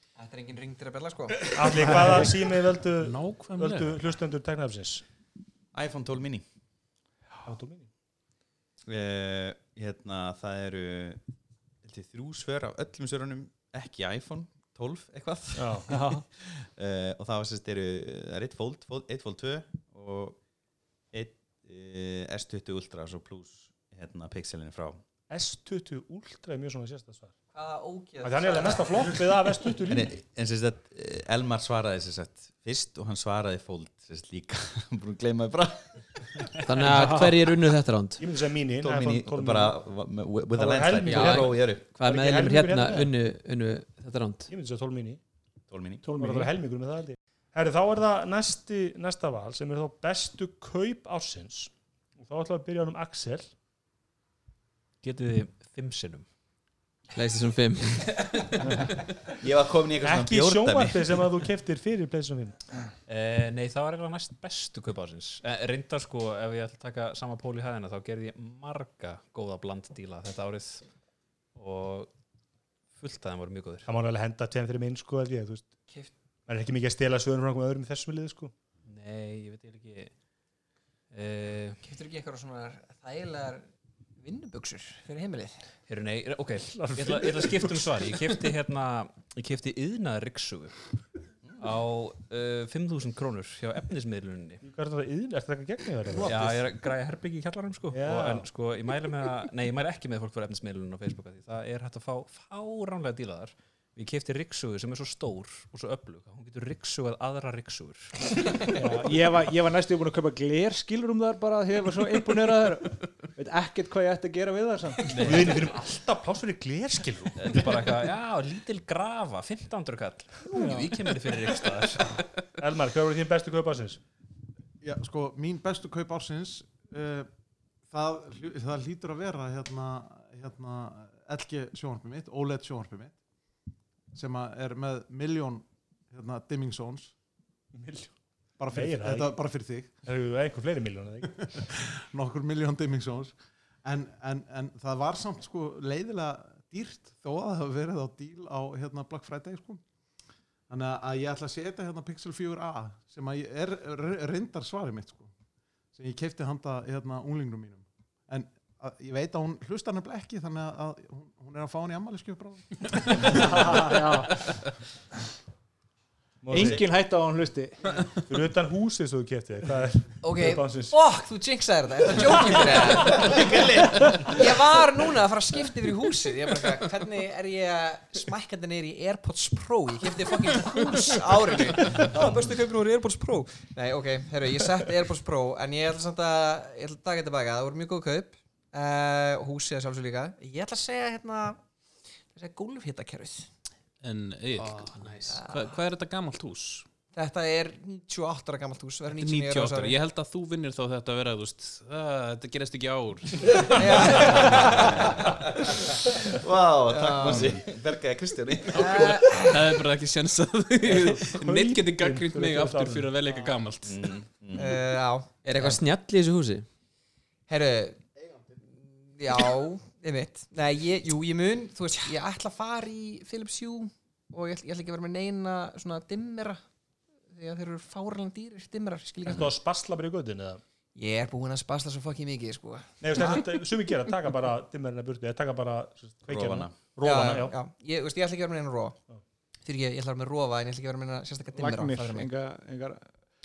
Þetta er engin ringdir að bella sko Alli, hvaða sími völdu, völdu Nákvæmlega. hlustendur teknafsins? iPhone 12 mini Þetta uh, hérna, það eru held ég, þrjú svör af öllum svörunum ekki iPhone 12 eitthvað Já, uh, og það var sérst eru það er eitt fold, fold, eitt fold 2 og eitt uh, S20 Ultra svo pluss hérna, pixelinu frá S20 Ultra er mjög svona sérstasvar Hvaða ógeð Þannig er það mesta floppið af S20 En, líka en sem sagt, eh, Elmar svaraði sem sagt fyrst og hann svaraði fóld sem sagt líka, hann búin að gleyma þið bara Þannig að hverjir unnu þetta ránd? Ég myndi segja mínin tól mín í, iPhone 12 bara mini. wa- með- with a Það var landslide, helmingur já, hérna. frá í öru Hvað Var ekki meðlum helmingur hérna hérna? unnu, unnu þetta ránd? Ég myndi segja 12 mini tól minni, Það var bara helmingur með það held ég Herri, þá er það næsti, næsta val sem er þá bestu kaup ásins og þá ætlum við að byrja um Axel Getið þið fimm sinnum Leistisum 5 ég var komin í eitthvað ekki svona bjórdæmi sjónvarpið sem að þú keftir fyrir Playstation 5 Eh, nei, það var eiginlega næst bestu kaup ásins. Eh, reyndar sko, ef ég ætla að taka sama pól í hæðina, þá gerði ég marga góða blanddíla þetta árið og fullt að þeim voru mjög góður. Það má alveg henda tveim fyrir minn sko held ég, þú veist Keypt. Það er ekki mikið að stela sögur frá einhverjum öðrum í þessum liði sko Nei, ég veit eiginlega ekki... Eh, Keftur ekki eitthvað svona þægilegar vinnuböksur fyrir heimilið heyrðu, nei, re- ok, ég ætla, ég ætla að skipta um svar. Ég kefti hérna, ég kefti yðnaðar riksugu á uh, 5.000 krónur hjá efnismiðluninni. Hvað er þetta yðn? Er þetta eitthvað gegn yfir? Já, ég er að græja herbyggi í kjallarum sko Já. og, en sko, ég mæli með að, nei, ég mæli ekki með að fólk fyrir efnismiðlunum á Facebook af því það er hægt að fá fáránlega dílaðar Við kefti riksugu sem er svo stór og svo öflug að hún getur riksugað aðra riksugur ég var, ég var næstu búin að kaupa gler skilur um þar bara því að ég var svo einbúineraður veit ekkert hvað ég ætti að gera við það samt. Við erum- við erum alltaf pláss fyrir glerskilu Þetta er bara eitthvað, já, lítil grafa 1500 kall, Ú, ég kemur þið fyrir rikstaðar Elmar, hvað voru þín bestu kaup ásins? Já, sko, mín bestu kaup ársins uh, það, hljó- það hlýtur að vera hérna, hérna LG sjónvarpið mitt, OLED sjónvarpið mitt sem að er með miljón hérna, dimming zones bara fyrir, Meira, þetta, ekki? bara fyrir þig Það eru einhver fleiri miljónu nokkur miljón dimming zones en, en, en það var samt sko leiðilega dýrt þó að það hafi verið á díl á hérna Black Friday sko þannig að ég ætla að setja hérna Pixel 4a sem að ég er re- reyndar svarið mitt sko sem ég kefti handa hérna, unglingrum mínum en að, ég veit að hún hlustar nefnilega ekki þannig að hún, hún er að fá hann í ammæliskjöf bráðum Engin hætta á að hann hlusti Fyrir utan húsið sem þú kefti Hvað er Ok, Ég bara syns- okk, þú jinxaðir þetta Þetta jókir þér Ég var núna að fara að skipta yfir í húsið Ég bara, eitthvað, hvernig er ég að smækandi neyri í Airpods Pro Ég kefti fokkin hús árinu Það var bestu kaupin úr Airpods Pro Nei, ok, herru, ég setti Airpods Pro En ég ætla samt að, ég ætla að daga tilbaka Það voru mjög góð kaup uh, Húsið að sjálfsög líka Ég ætla að segja, hérna ég ætla að segja Gólfhittakerfið En Egil, Ah, nice. hva, hvað er þetta gamalt hús? Þetta er 98 ára gammalt hús verður 99 ára á þessu 98, ári. ég held að þú vinnir þá þetta að vera, þú veist, að, þetta gerist ekki í ár. Vá, takk Massi Bergaði Kristjáni Eh, Það er bara ekki séns að neitt getur gaggrínt mig aftur fyrir að velja eitthvað gamalt. Mm, Eh, Já, Er eitthvað snjall í þessu húsi? Herru Já, einmitt Nei, ég, jú, ég mun, þú veist, ég ætla að fara í Philips Hue og ég ætla, ég ætla ekki að vera með neina svona dimmera því að þeir eru fáralan dýrir dimmerar, skil Er ekki það að spasla bara í göttin eða? Ég er búinn að spasla svo fokkið mikið, sko Nei, veist, þetta sumi gera, taka bara dimmerina burtu eða taka bara sem sagt, kveikjarana Rófana. Rófana, já, já Ég, þú veist, ég ætla ekki að vera með neina rofa Fyrir ekki, ég ætla að vera með rofa en ég ætla ekki að vera með neina sérstakka dimmera Lagnir, það er mér. engar, engar